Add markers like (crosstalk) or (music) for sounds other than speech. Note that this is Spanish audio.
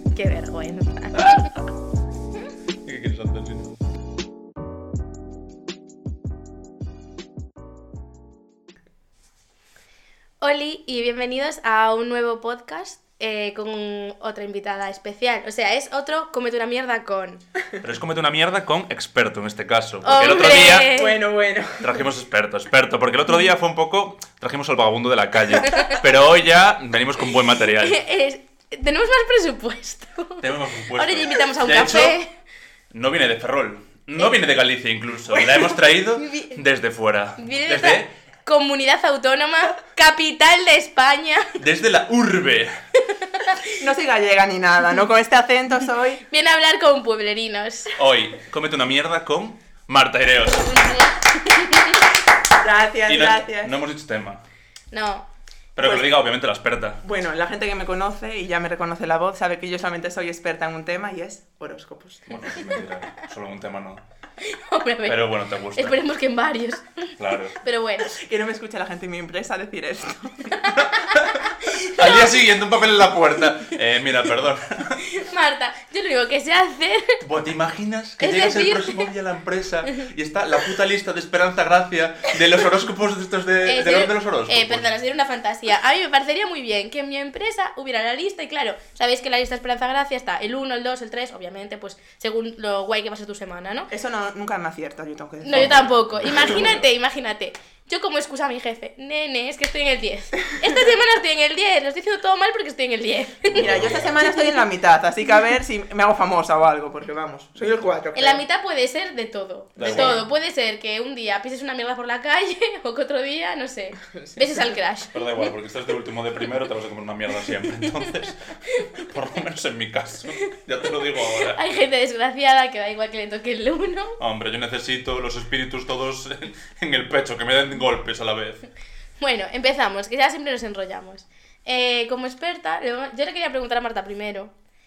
Qué vergüenza. Oli y bienvenidos a un nuevo podcast eh, con otra invitada especial. O sea, es otro Comete una mierda con. Pero es comete una mierda con experto en este caso. Porque el otro ¡Hombre! día Bueno, bueno. trajimos experto, experto. Porque el otro día fue un poco. Trajimos al vagabundo de (laughs) la calle. Pero hoy ya venimos con buen material. Es- tenemos más presupuesto. Tenemos un puesto. Ahora ya invitamos a un De hecho, café. no viene de Ferrol. No viene de Galicia incluso. La hemos (laughs) traído Vi- desde fuera. Viene de Desde, otra comunidad autónoma, capital de España. desde la urbe. No soy gallega ni nada, ¿no? Con este acento soy. Viene a hablar con pueblerinos. Hoy, comete una mierda con Marta Ireos. Gracias, Y no, gracias. no hemos dicho tema. No. Pero que Pues- lo diga obviamente la experta. Bueno, la gente que me conoce y ya me reconoce la voz sabe que yo solamente soy experta en un tema y es horóscopos. Bueno, es mentira, solo un tema no. Pues (laughs) Hombre, a ver. Pero bueno, te gusta. Esperemos que en varios. (laughs) Claro. Pero (laughs) bueno. Que no me escucha la gente en mi empresa decir esto. Al día siguiente un papel en la puerta. Eh, mira, perdón. Marta, yo lo único que sé hacer Buah, ¿Te imaginas que Es llegas decir- el próximo día a (laughs) la empresa y está la puta lista de Esperanza Gracia de los horóscopos de estos de, Eh, de los ser- de los horóscopos? Eh, perdón, sería una fantasía. A mí me parecería muy bien que en mi empresa hubiera la lista y claro, sabéis que en la lista Esperanza Gracia está el 1, el 2, el 3, obviamente, pues según lo guay que va a ser tu semana, Eh, ¿no? Eso no, nunca me acierta, yo tengo que decir. No, yo (laughs) tampoco. Imagínate, imagínate. Yo como excusa a mi jefe, nene, es que estoy en el (laughs) 10. Esta semana estoy en el 10, lo estoy haciendo todo mal porque estoy en el 10. Mira, yo esta semana estoy en la mitad, así que a ver si me hago famosa o algo, porque vamos, soy el 4. En la mitad puede ser de todo. Da De igual. todo. Puede ser que un día pises una mierda por la calle (laughs) o que otro día, no (laughs) sé, beses al crash. Pero da igual, porque estás de último de primero, te vas a comer una mierda siempre. Entonces, por lo menos en mi caso, ya te lo digo ahora. Hay gente desgraciada que da igual que le toque el 1. Hombre, yo necesito los espíritus todos en- en el pecho, que me den golpes a la vez. Bueno, empezamos, que ya siempre nos enrollamos. Eh, como experta, le vamos- yo le quería preguntar a Marta primero,